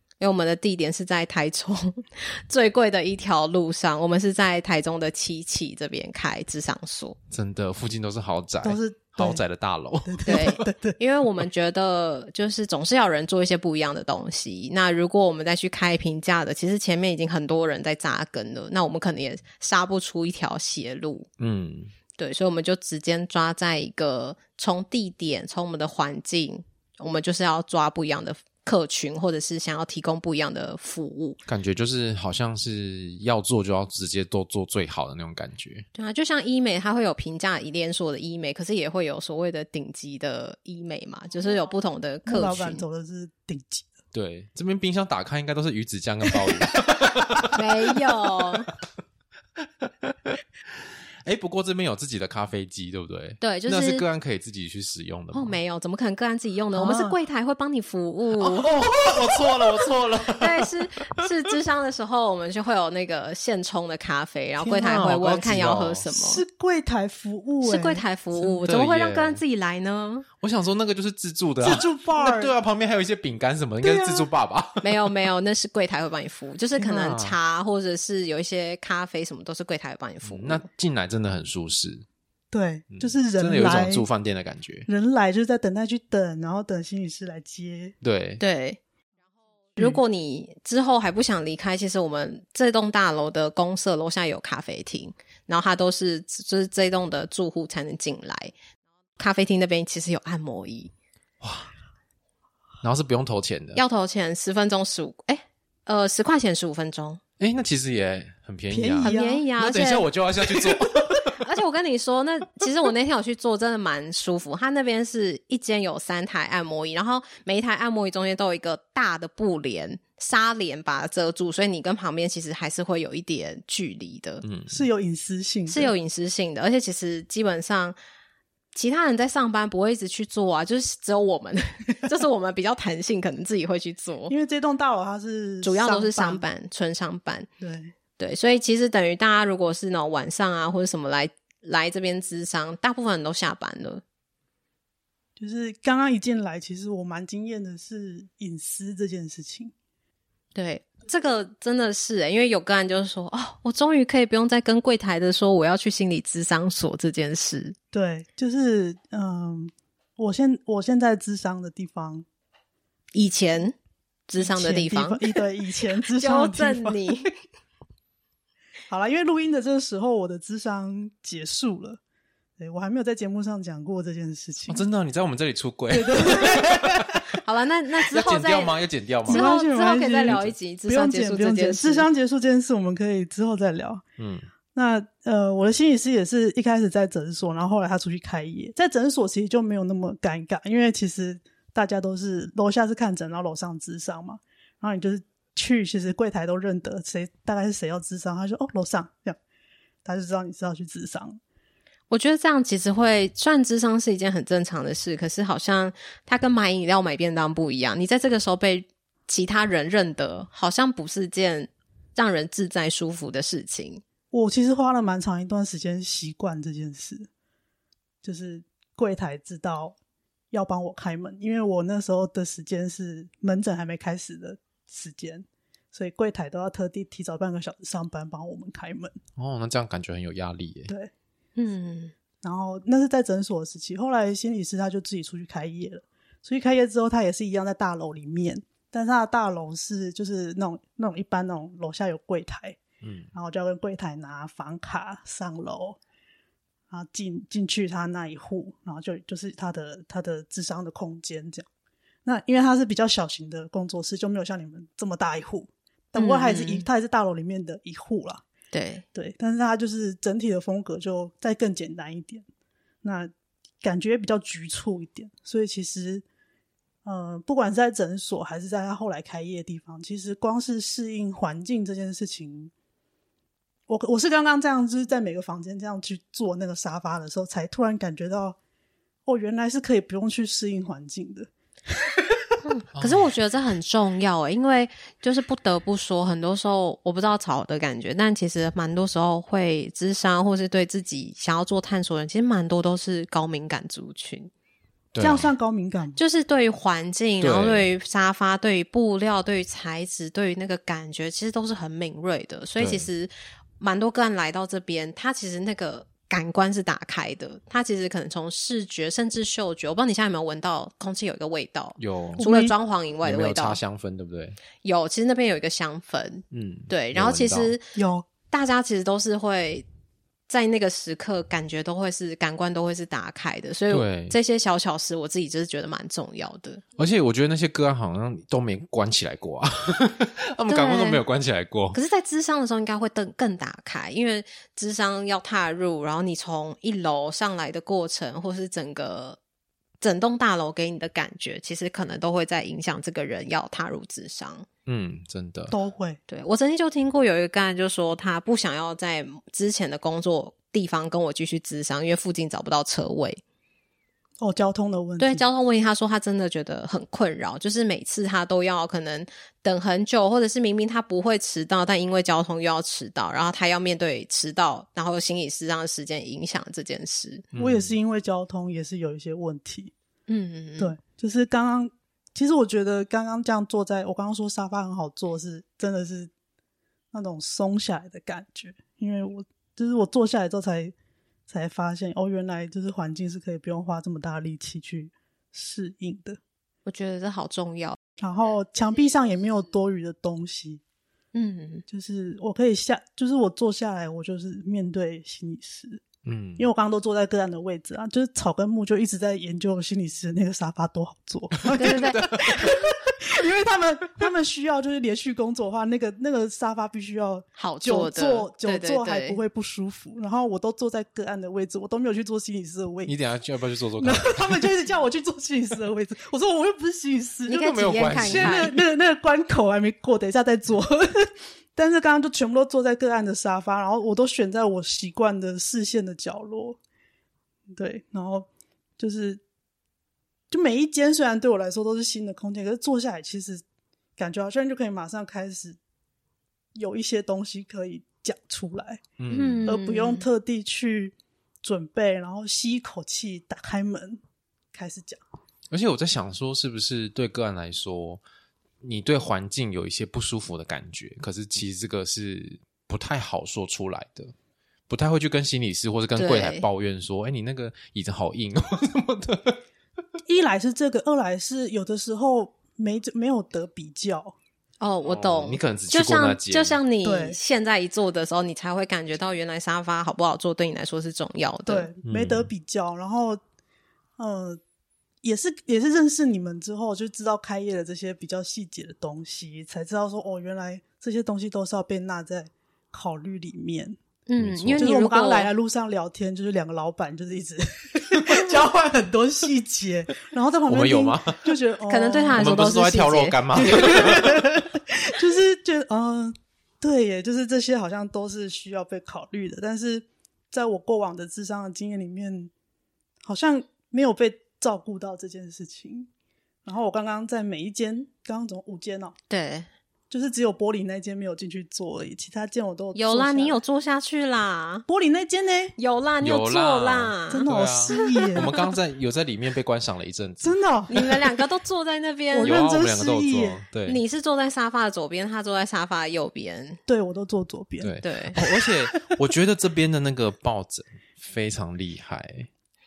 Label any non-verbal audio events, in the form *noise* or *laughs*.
因为我们的地点是在台中 *laughs* 最贵的一条路上，我们是在台中的七期这边开智商所。真的，附近都是豪宅，都是豪宅的大楼。对，因为我们觉得就是总是要有人做一些不一样的东西。那如果我们再去开平价的，其实前面已经很多人在扎根了，那我们可能也杀不出一条血路。嗯，对，所以我们就直接抓在一个从地点、从我们的环境，我们就是要抓不一样的客群，或者是想要提供不一样的服务。感觉就是好像是要做就要直接都做最好的那种感觉。对啊，就像医美，它会有平价一连锁的医美，可是也会有所谓的顶级的医美嘛，就是有不同的木客老群板。走的是顶级的，对，这边冰箱打开应该都是鱼子酱跟鲍鱼。没有，哎，不过这边有自己的咖啡机，对不对？对就是那是个案可以自己去使用的吗。哦，没有，怎么可能个案自己用呢？我们是柜台会帮你服务，哦，我错了，我错了。对，是是智商的时候，我们就会有那个现冲的咖啡，然后柜台天哪会好高问级看要哦喝什么，是柜台服务、欸，是柜台服务，真的怎么会耶让个案自己来呢？我想说那个就是自助的、啊，自助那 bar，啊对啊，旁边还有一些饼干什么，应该是自助爸爸。 *laughs* 没有没有，那是柜台会帮你服务，就是可天哪能茶或者是有一些咖啡什么都是柜台会帮你服务。嗯那进来真的很舒适，对嗯就是真的人有一来种住饭店的感觉。人来就是在等待去等，然后等心理师来接。对，对。如果你之后还不想离开，其实我们这栋大楼的公社楼下有咖啡厅，然后它都是就是这栋的住户才能进来。咖啡厅那边其实有按摩椅，然后是不用投钱的。要投钱十分钟十五，哎，呃，十块钱十五分钟，哎，那其实也很便宜啊。便宜很便宜啊！那而等一且下我就要下去 *laughs* 做。而且我跟你说，那其实我那天有去做，真的蛮舒服。它那边是一间有三台按摩椅，然后每一台按摩椅中间都有一个大的布帘纱帘把它遮住，所以你跟旁边其实还是会有一点距离的，嗯，是有隐私性的，是有隐私性的。而且其实基本上。其他人在上班不会一直去做啊，就是只有我们， *laughs* 就是我们比较弹性，可能自己会去做因。为这栋大楼它是主要都是商上，班，纯上班。对，对，所以其实等于大家如果是那种晚上啊或者什么来来这边咨商，大部分人都下班了。就是刚刚一进来，其实我蛮惊艳的是隐私这件事情。对，这个真的是、欸，因为有个人就是说，哦，我终于可以不用再跟柜台的说我要去心理咨商所这件事。对，就是嗯，我现我现在智商的地方，以前咨商的以前地方，一对以前 *laughs* 智纠商的地正方。你，好了，因为录音的这个时候，我的智商结束了。对我还没有在节目上讲过这件事情，哦真的哦，你在我们这里出柜，好了，那那 *laughs* 之要后剪再掉吗？要剪掉吗之没？后关系之没后关可以系再聊一集不智商用结剪，束不这用件剪。事。智商结束这件事，我们可以之后再聊。嗯，那呃，我的心理师也是一开始在诊所，然后后来他出去开业，在诊所其实就没有那么尴尬，因为其实大家都是楼下是看诊，然后楼上智商嘛，然后你就是去，其实柜台都认得谁大概是谁要智商，他说哦楼上这样，他就知道你是要去智商。我觉得这样其实会，虽然智商是一件很正常的事，可是好像它跟买饮料、买便当不一样。你在这个时候被其他人认得，好像不是件让人自在舒服的事情。我其实花了蛮长一段时间习惯这件事，就是柜台知道要帮我开门，因为我那时候的时间是门诊还没开始的时间，所以柜台都要特地提早半个小时上班帮我们开门。哦，那这样感觉很有压力耶。对，嗯，然后那是在诊所的时期，后来心理师他就自己出去开业了。出去开业之后，他也是一样在大楼里面，但是他的大楼是就是那种那种一般那种楼下有柜台，嗯，然后就要跟柜台拿房卡上楼，然后进进去他那一户，然后就就是他的他的智商的空间这样。那因为他是比较小型的工作室，就没有像你们这么大一户，但不过他也是一、嗯他也是大楼里面的一户啦。对，对，但是它就是整体的风格就再更简单一点，那感觉比较局促一点，所以其实嗯，不管是在诊所还是在他后来开业的地方，其实光是适应环境这件事情，我我是刚刚这样，就是在每个房间这样去坐那个沙发的时候，才突然感觉到，哦，原来是可以不用去适应环境的。哦可是我觉得这很重要欸诶、因为就是不得不说，很多时候我不知道吵的感觉，但其实蛮多时候会智商，或是对自己想要做探索的人，其实蛮多都是高敏感族群，对啊这样算高敏感吗？就是对于环境，对然后对于沙发、对于布料、对于材质、对于那个感觉，其实都是很敏锐的。所以对其实蛮多个案来到这边，他其实那个。感官是打开的，他其实可能从视觉甚至嗅觉，我不知道你现在有没有闻到空气有一个味道，有除了装潢以外你的没味有道插，香氛对不对？有，其实那边有一个香氛，嗯，对，有然后闻其到实有大家其实都是会在那个时刻感觉都会是感官都会是打开的，所对以这些小巧思我自己就是觉得蛮重要的。而且我觉得那些歌案好像都没关起来过啊， *laughs* 他们感官都没有关起来过。可是，在智商的时候应该会更更打开，因为智商要踏入，然后你从一楼上来的过程，或是整个。整栋大楼给你的感觉，其实可能都会在影响这个人要踏入智商。嗯，真的，都会，对我曾经就听过有一个个案，就说他不想要在之前的工作地方跟我继续咨商，因为附近找不到车位。哦，交通的问题，对交通问题，他说他真的觉得很困扰，就是每次他都要可能等很久，或者是明明他不会迟到，但因为交通又要迟到，然后他要面对迟到，然后心理师让时间影响这件事。我嗯也是因为交通也是有一些问题。嗯，嗯嗯对，就是刚刚，其实我觉得刚刚这样坐在，我刚刚说沙发很好坐是，真的是那种松下来的感觉，因为我就是我坐下来之后才才发现，哦，原来就是环境是可以不用花这么大力气去适应的，我觉得这好重要。然后墙壁上也没有多余的东西，嗯，就是我可以下，就是我坐下来，我就是面对心理师，嗯，因为我刚刚都坐在个案的位置啊，就是草根木就一直在研究心理师那个沙发多好坐， *laughs* 对对对，因为他们他们需要就是连续工作的话，那个那个沙发必须要好久坐的坐，久对对坐还对不会不舒服。然后我都坐在个案的位置，我都没有去坐心理师的位你置，等一下要不要去做做看 *laughs* 然？后他们就一直叫我去坐心理师的位置，我说我又不是心理师，你可都以没有体验关看系一现在那看个。那个那个关口还没过，等一下再做。 *laughs* 但是刚刚就全部都坐在个案的沙发，然后我都选在我习惯的视线的角落。对，然后就是，就每一间虽然对我来说都是新的空间，可是坐下来其实感觉好像就可以马上开始有一些东西可以讲出来，嗯，而不用特地去准备，然后吸一口气，打开门开始讲。而且我在想说，是不是对个案来说，你对环境有一些不舒服的感觉，可是其实这个是不太好说出来的。不太会去跟心理师或者跟柜台对抱怨说：“哎，你那个椅子好硬哦，什么的。一来是这个，二来是有的时候没没有得比较，哦，我懂。你可能只去就过那像间就像你对现在一坐的时候，你才会感觉到原来沙发好不好坐对你来说是重要的。对，嗯没得比较。然后，呃，也是也是认识你们之后，就知道开业的这些比较细节的东西，才知道说哦，原来这些东西都是要被纳在考虑里面。没嗯，错因为就是你我如们果刚刚来的路上聊天，就是两个老板就是一直 *laughs* 交换很多细节，然后在旁我边们有听吗？就觉得、哦、可能对他我来们说不都是都在细挑肉节 *laughs* 干吗？就是觉得，嗯、对耶，就是这些好像都是需要被考虑的，但是在我过往的智商的经验里面，好像没有被照顾到这件事情。然后我刚刚在每一间，刚刚总共五间哦，对，就是只有玻璃那间没有进去做而已，其他间我都有有坐啦，下你来有坐下去啦，玻璃那间呢，有啦，你有有坐啦啦，真的对好啊失 *laughs* 意我们耶，刚刚在有在里面被观赏了一阵子，真的哦，你们两个都坐在那边我有，啊，认我真们两个都失有忆做耶。对，你是坐在沙发的左边，他坐在沙发的右边，对我都坐左边，对对。哦而且我觉得这边的那个抱枕非常厉害，